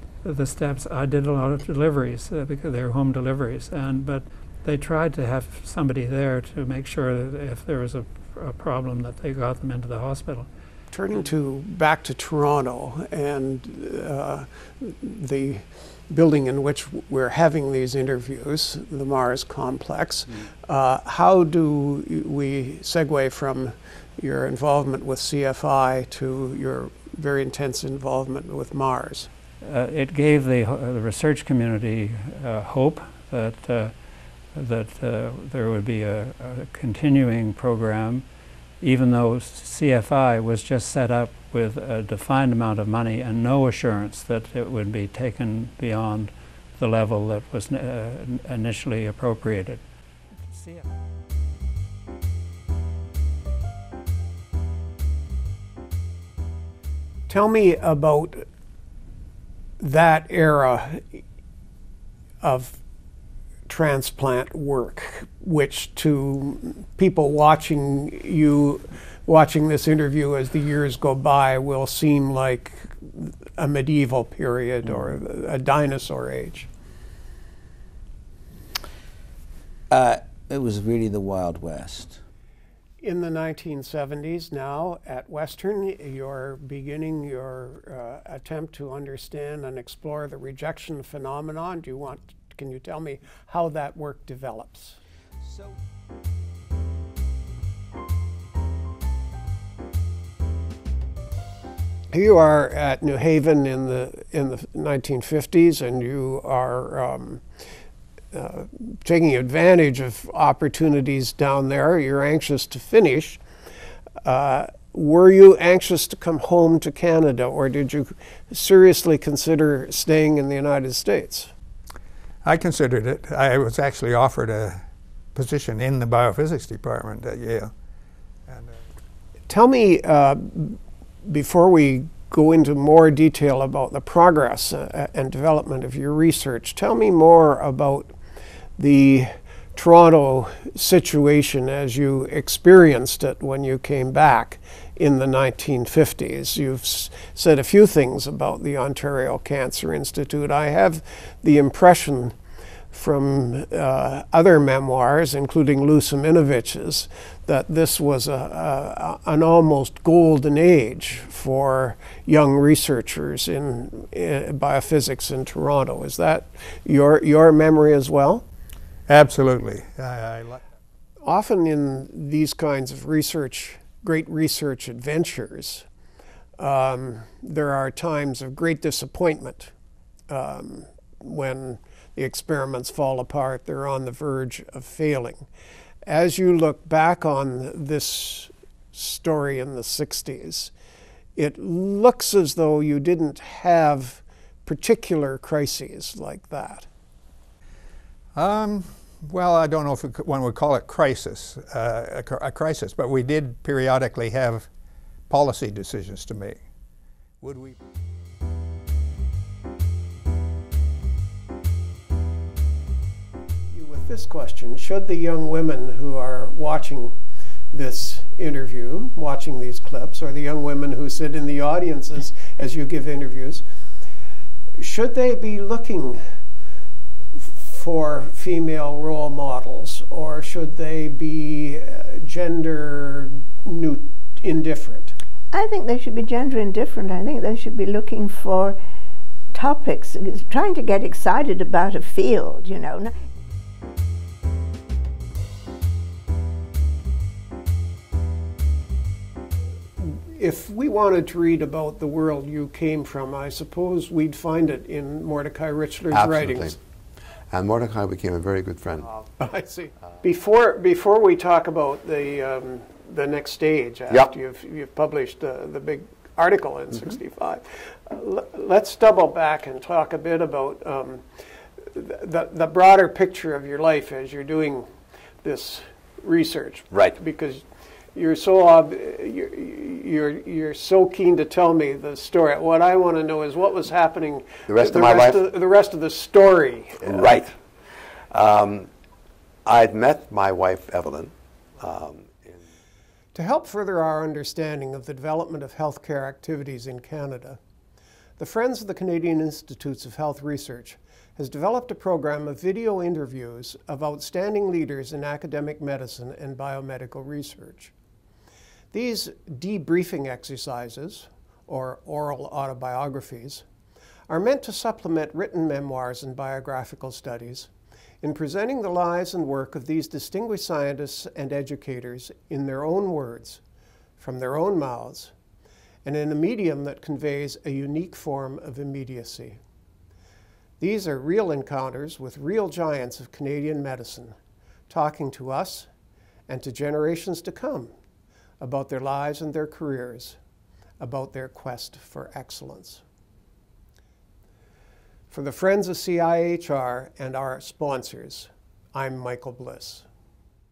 the steps. I did a lot of deliveries uh, because they were home deliveries, and but they tried to have somebody there to make sure that if there was a, a problem that they got them into the hospital. Turning to back to Toronto and uh, the building in which we're having these interviews, the Mars Complex, mm. uh, how do we segue from your involvement with CFI to your very intense involvement with Mars? Uh, it gave the, the research community uh, hope that uh, that uh, there would be a, a, continuing program, even though CFI was just set up with a defined amount of money and no assurance that it would be taken beyond the level that was uh, initially appropriated. Tell me about that era of transplant work, which to people watching you, watching this interview as the years go by, will seem like a medieval period or a dinosaur age. Uh, it was really the Wild West. In the 1970s, now at Western, you're beginning your uh, attempt to understand and explore the rejection phenomenon. Do you want? Can you tell me how that work develops? So. you are at New Haven in the in the 1950s, and you are um, uh, taking advantage of opportunities down there. You're anxious to finish. Uh, were you anxious to come home to Canada, or did you seriously consider staying in the United States? I considered it. I was actually offered a position in the biophysics department at Yale. And, uh, Tell me, uh, before we go into more detail about the progress uh, and development of your research, tell me more about the Toronto situation as you experienced it when you came back in the 1950s. You've said a few things about the Ontario Cancer Institute. I have the impression from uh, other memoirs, including Lou Siminovitch's, that this was a, a, an almost golden age for young researchers in, in biophysics in Toronto. Is that your, your memory as well? Absolutely. I, I like Often in these kinds of research, great research adventures, um, there are times of great disappointment um, when the experiments fall apart, they're on the verge of failing. As you look back on this story in the 60s, it looks as though you didn't have particular crises like that. Um, well, I don't know if one would call it crisis, uh, a, a, crisis, but we did periodically have policy decisions to make. Would we? With this question, should the young women who are watching this interview, watching these clips, or the young women who sit in the audiences as you give interviews, should they be looking for female role models, or should they be uh, gender indifferent? I think they should be gender indifferent. I think they should be looking for topics, trying to get excited about a field, you know. If we wanted to read about the world you came from, I suppose we'd find it in Mordecai Richler's Absolutely. writings and Mordecai became a very good friend. I see. Before before we talk about the um, the next stage after yep. you've you've published uh, the big article in '65, mm-hmm. uh, let's double back and talk a bit about um, the the broader picture of your life as you're doing this research. Right. Because you're so ob- you're, you're you're so keen to tell me the story. What I want to know is what was happening. The rest the of my rest life. Of, the rest of the story. Right. Um, I'd met my wife Evelyn. Um, to help further our understanding of the development of healthcare activities in Canada, the Friends of the Canadian Institutes of Health Research has developed a program of video interviews of outstanding leaders in academic medicine and biomedical research. These debriefing exercises, or oral autobiographies, are meant to supplement written memoirs and biographical studies in presenting the lives and work of these distinguished scientists and educators in their own words, from their own mouths, and in a medium that conveys a unique form of immediacy. These are real encounters with real giants of Canadian medicine, talking to us and to generations to come about their lives and their careers, about their quest for excellence. For the Friends of CIHR and our sponsors, I'm Michael Bliss.